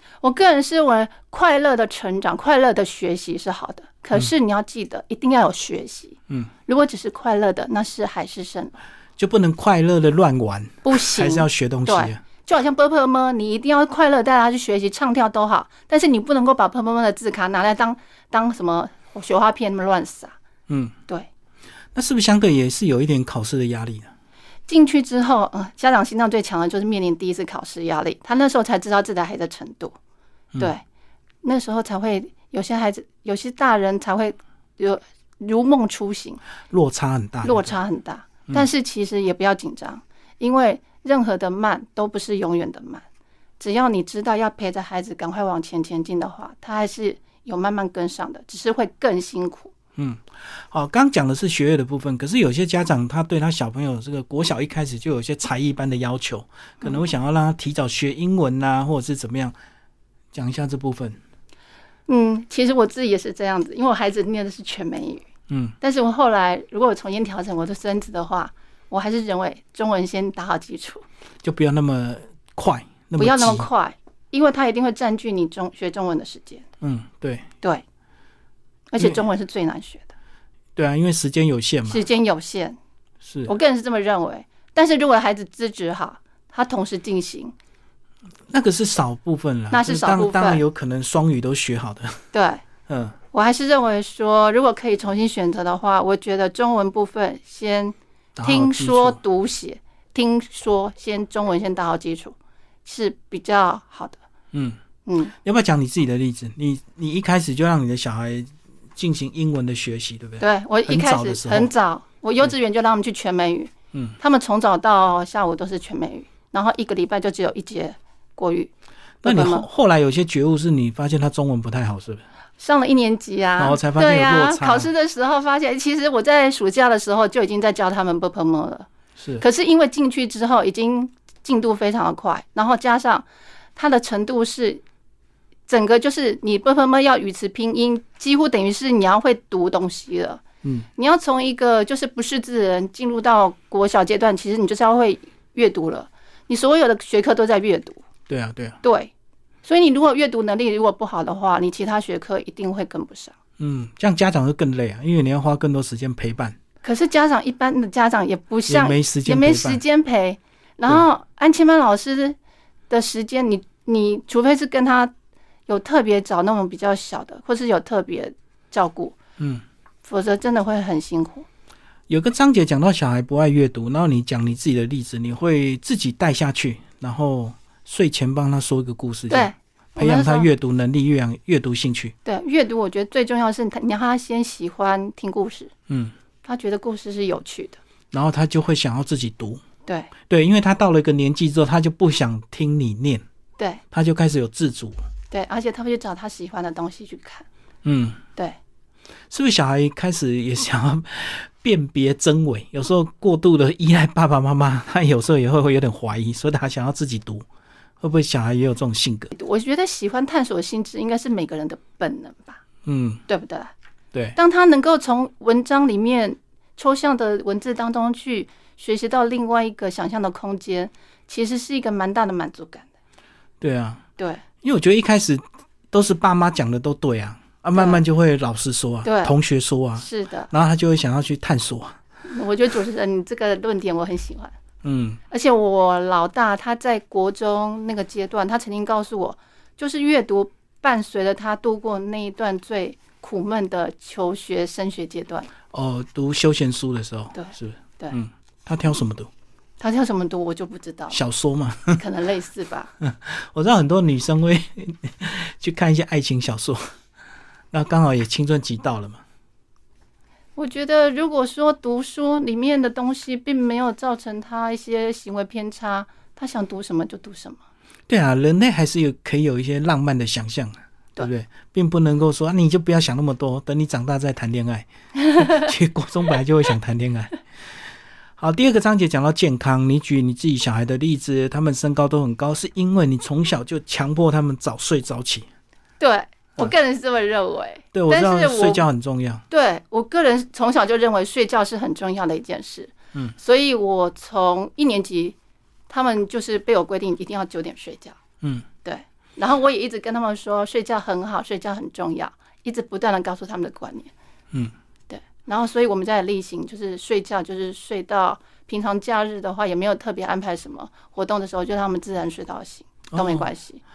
我个人是认为快乐的成长、快乐的学习是好的，可是你要记得一定要有学习。嗯，如果只是快乐的，那是海市蜃楼，就不能快乐的乱玩，不还行是。要学东西对啊。就好像 p u r p l e 么，你一定要快乐带他去学习唱跳都好，但是你不能够把 p u r p l e 么的字卡拿来当当什么雪花片那么乱撒。嗯，对，那是不是相对也是有一点考试的压力呢？进去之后，嗯、家长心脏最强的就是面临第一次考试压力，他那时候才知道自己的孩子的程度，对，那时候才会有些孩子，有些大人才会有如梦初醒，落差很大。落差很大。但是其实也不要紧张，因为任何的慢都不是永远的慢，只要你知道要陪着孩子赶快往前前进的话，他还是有慢慢跟上的，只是会更辛苦。好，刚讲的是学业的部分，可是有些家长他对他小朋友这个国小一开始就有一些才艺班的要求，可能会想要让他提早学英文呐、或者是怎么样。讲一下这部分。嗯，其实我自己也是这样子，因为我孩子念的是全美语。嗯，但是我后来如果我重新调整我的孙子的话，我还是认为中文先打好基础，就不要那么快，那么不要那么急。快，因为它一定会占据你中学中文的时间。嗯，对对，而且因为中文是最难学的，对啊，因为时间有限嘛。时间有限，是我个人是这么认为。但是如果孩子资质好，他同时进行，那个是少部分了，那是就是少当部分当然有可能双语都学好的，对嗯，我还是认为说，如果可以重新选择的话，我觉得中文部分先打好听基础说读写，听说先中文先打好基础是比较好的。嗯，嗯。要不要讲你自己的例子？你你一开始就让你的小孩进行英文的学习，对不对？对我一很开早的时始候很早，我幼稚园就让他们去全美语，嗯，他们从早到下午都是全美语，然后一个礼拜就只有一节国语。那你不可后能后来有些觉悟是你发现他中文不太好，是不是？上了一年级啊，然后才发现对有啊落，差考试的时候发现，其实我在暑假的时候就已经在教他们 b p m 了，是，可是因为进去之后已经进度非常的快，然后加上它的程度是。整个就是你 b p m 要语词拼音，几乎等于是你要会读东西了。嗯，你要从一个就是不识字的人进入到国小阶段，其实你就是要会阅读了。你所有的学科都在阅读，对啊，对啊，对。所以你如果阅读能力如果不好的话，你其他学科一定会跟不上。嗯，这样家长会更累啊，因为你要花更多时间陪伴，可是家长一般的家长也不也像，没时也间没陪时伴。间陪。然后安亲班老师的时间，你你除非是跟他有特别找那种比较小的，或是有特别照顾，嗯，否则真的会很辛苦。有个章节讲到小孩不爱阅读，然后你讲你自己的例子，你会自己带下去，然后睡前帮他说一个故事，这样对，培养我那时他候阅读能力，阅养阅读兴趣。对，阅读我觉得最重要的是他，你让他先喜欢听故事，嗯，他觉得故事是有趣的。然后他就会想要自己读。对对，因为他到了一个年纪之后，他就不想听你念，对他就开始有自主。对，而且他会去找他喜欢的东西去看。嗯，对，是不是小孩开始也想要辨别真伪？有时候过度的依赖爸爸妈妈，他有时候也会会有点怀疑，所以他想要自己读。会不会小孩也有这种性格？我觉得喜欢探索心智应该是每个人的本能吧，嗯，对不对？对，当他能够从文章里面抽象的文字当中去学习到另外一个想象的空间，其实是一个蛮大的满足感的。对啊，对因为我觉得一开始都是爸妈讲的都对啊，啊，慢慢就会老师说啊，对同学说啊，是的，然后他就会想要去探索啊。我觉得主持人你这个论点我很喜欢。嗯，而且我老大他在国中那个阶段，他曾经告诉我，就是阅读伴随着他度过那一段最苦闷的求学升学阶段。哦，读休闲书的时候，对是不是？对嗯，他挑什么读？，他叫什么读我就不知道小说嘛。 可能类似吧。我知道很多女生会 去看一些爱情小说，那刚好也青春期到了嘛。我觉得如果说读书里面的东西并没有造成他一些行为偏差，他想读什么就读什么。对啊，人类还是有可以有一些浪漫的想象啊，对对不对？并不能够说、啊、你就不要想那么多，等你长大再谈恋爱。 其实国中本来就会想谈恋爱。好，第二个章节讲到健康，你举你自己小孩的例子，他们身高都很高，是因为你从小就强迫他们早睡早起。对我个人是这么认为。对，我但知道是我睡觉很重要。对我个人从小就认为睡觉是很重要的一件事，嗯，所以我从一年级，他们就是被我规定一定要九点睡觉，嗯，对，然后我也一直跟他们说睡觉很好，睡觉很重要，一直不断的告诉他们的观念，嗯，对，然后所以我们家也例行就是睡觉，就是睡到平常假日的话也没有特别安排什么活动的时候，就让他们自然睡到醒都没系。关系。